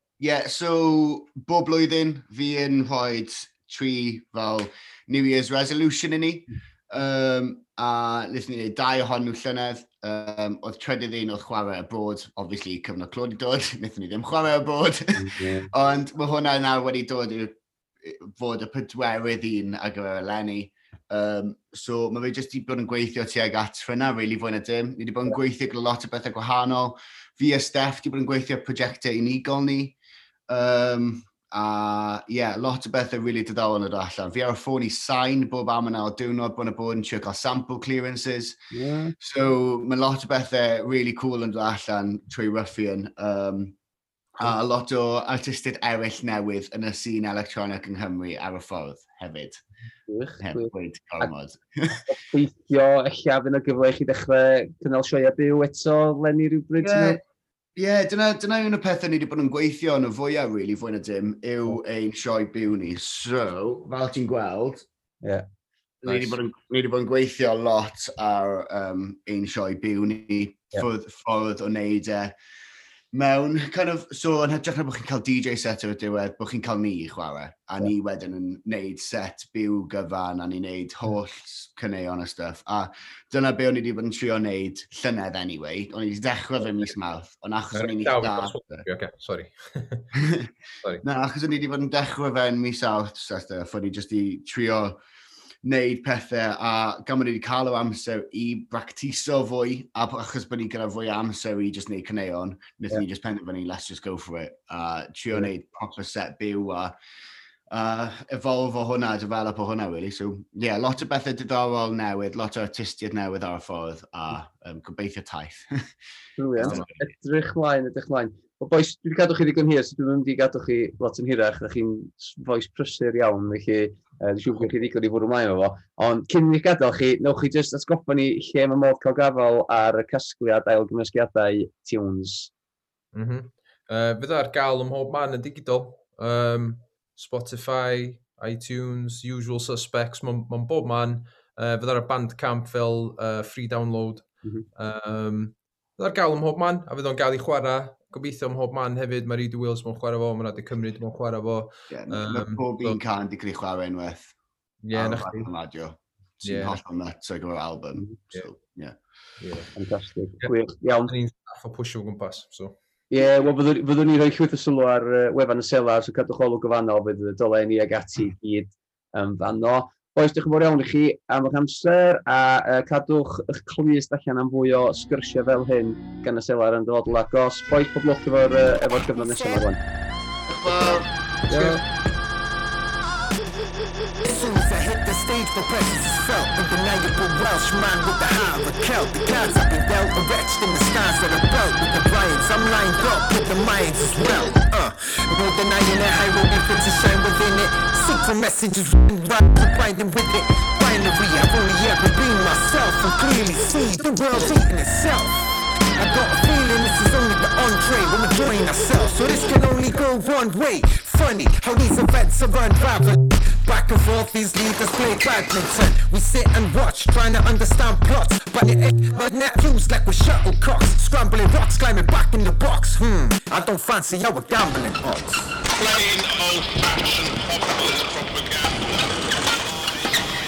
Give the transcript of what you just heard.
Ie, yeah, so bob blwyddyn fi yn rhoi tri fel New Year's resolution i ni. Um, a nes ni wneud dau ohonyn nhw llynedd. Um, oedd trydydd un oedd chwarae abroad, obviously cyfnod clod i dod, wnaethon ni ddim chwarae abroad. Yeah. Ond mae hwnna nawr wedi dod i'r fod y pedwerydd un ar gyfer eleni. Um, so mae fe jyst i bod yn gweithio tuag at hynna, really fwy na dim. Ni wedi bod yn gweithio gyda lot o bethau gwahanol. Fi a Steph wedi bod yn gweithio prosiectau unigol ni. Um, A ie, yeah, lot o bethau really diddorol yn dod allan. Fi ar y ffôn i sain bob am yna o diwrnod bod yna bod yn trio cael sample clearances. Yeah. So mae lot o bethau really cool yn dod allan trwy Ruffian. Um, a lot o artistid eraill newydd yn y sîn electronic yng Nghymru ar y ffordd hefyd. Gwych, gwych. Gormod. Gweithio, eich afyn y gyfle i chi ddechrau cynnal sioia byw eto, Lenny rhywbryd. Yeah. Ie, yeah, dyna, dyna un o pethau ni wedi bod yn gweithio yn y fwyaf, really, fwy na dim, yw ein sioe byw ni. So, fel ti'n gweld, yeah. ni, nice. bod yn, ni wedi bod yn gweithio lot ar um, ein sioe byw ni, yeah. ffordd, ffordd o wneud e. Uh, mewn, kind of, so yn hytrach na bod chi'n cael DJ set ar y diwedd, bod chi'n cael ni i chwarae, a ni wedyn yn neud set byw gyfan, a ni'n neud holl cyneuon a stuff, a dyna be o'n i wedi bod yn trio neud llynedd anyway, o'n i wedi dechrau fe mis mawth, ond achos o'n i'n da... sorry. sorry. Na, achos o'n i wedi bod yn dechrau fe yn mis awth, o'n i just i trio wneud pethau a gan bod ni wedi cael o amser i bractiso fwy a achos bod ni gyda fwy o amser i just wneud cyneuon, wnaethon yeah. ni just penderfynu, let's just go for it. A trio yeah. wneud proper set byw a uh, evolve o hwnna, develop o hwnna, really. So, yeah, lot o bethau diddorol newydd, lot o artistiaid newydd ar y ffordd, a um, gobeithio taith. Brilliant. edrych mlaen, edrych mlaen. O boes, dwi wedi gadw chi ddigon hir, so dwi'n mynd i gadw chi lot yn hirach, da chi'n foes prysur iawn, felly Uh, Dwi'n siŵr bod chi'n ddigon i fwrw ymlaen o fo. Ond cyn i ni gadael chi, newch chi jyst atgoffa ni lle mae modd cael gafel ar y casgliad ail gymysgiadau Tunes. Mm -hmm. uh, Fydd ar gael ym mhob man yn digidol. Um, Spotify, iTunes, Usual Suspects, mae'n ma bob man. Uh, fydd ar y Bandcamp fel uh, free download. Mm -hmm. um, fydd ar gael ym mhob man, a fydd o'n gael i chwarae gobeithio ym mhob man hefyd, mae Reid Wills mewn chwarae fo, mae Nadi Cymru mewn chwarae fo. Ie, yeah, mae pob un can di gwneud chwarae unwaith. Ie, na chdi. radio. Ti'n hollol nuts o'i gyfer album. So, ie. Ie, fantastic. Gwych, iawn. Ni'n staff o pwysio o gwmpas, so. Ie, yeah, wel, byddwn ni rhoi llwyth o sylw ar uh, wefan y selar, so cadwch olwg o fanno, fydd y dylen ni ag ati i gyd um, fanno. Oes, diolch yn fawr iawn i chi am eich amser a uh, cadwch eich clust allan am fwy o sgyrsiau fel hyn gan y selar yn dyfodol agos. Boes, pob lwc efo'r e, uh, efo gyfnod nesaf yma. wan. Diolch fawr. Diolch. stage for presence is felt Undeniable Welsh man with the heart of a Celt The gods have been dealt and wretched in the stars that are built With the Bryans, I'm lined up with the Mayans as well Uh, more than I in a high road, shine within it Secret messages grinding with it. Binary, I've only ever been myself and clearly see the world eating itself. I got a feeling this is only the entree. We're enjoying ourselves, so this can only go one way. Funny how these events are unraveled. Back and forth, these leaders play badminton. We sit and watch, trying to understand plots. But it ain't but net views like we're shuttlecocks. Scrambling rocks, climbing back in the box. Hmm, I don't fancy our gambling odds. plain old-fashioned populist propaganda.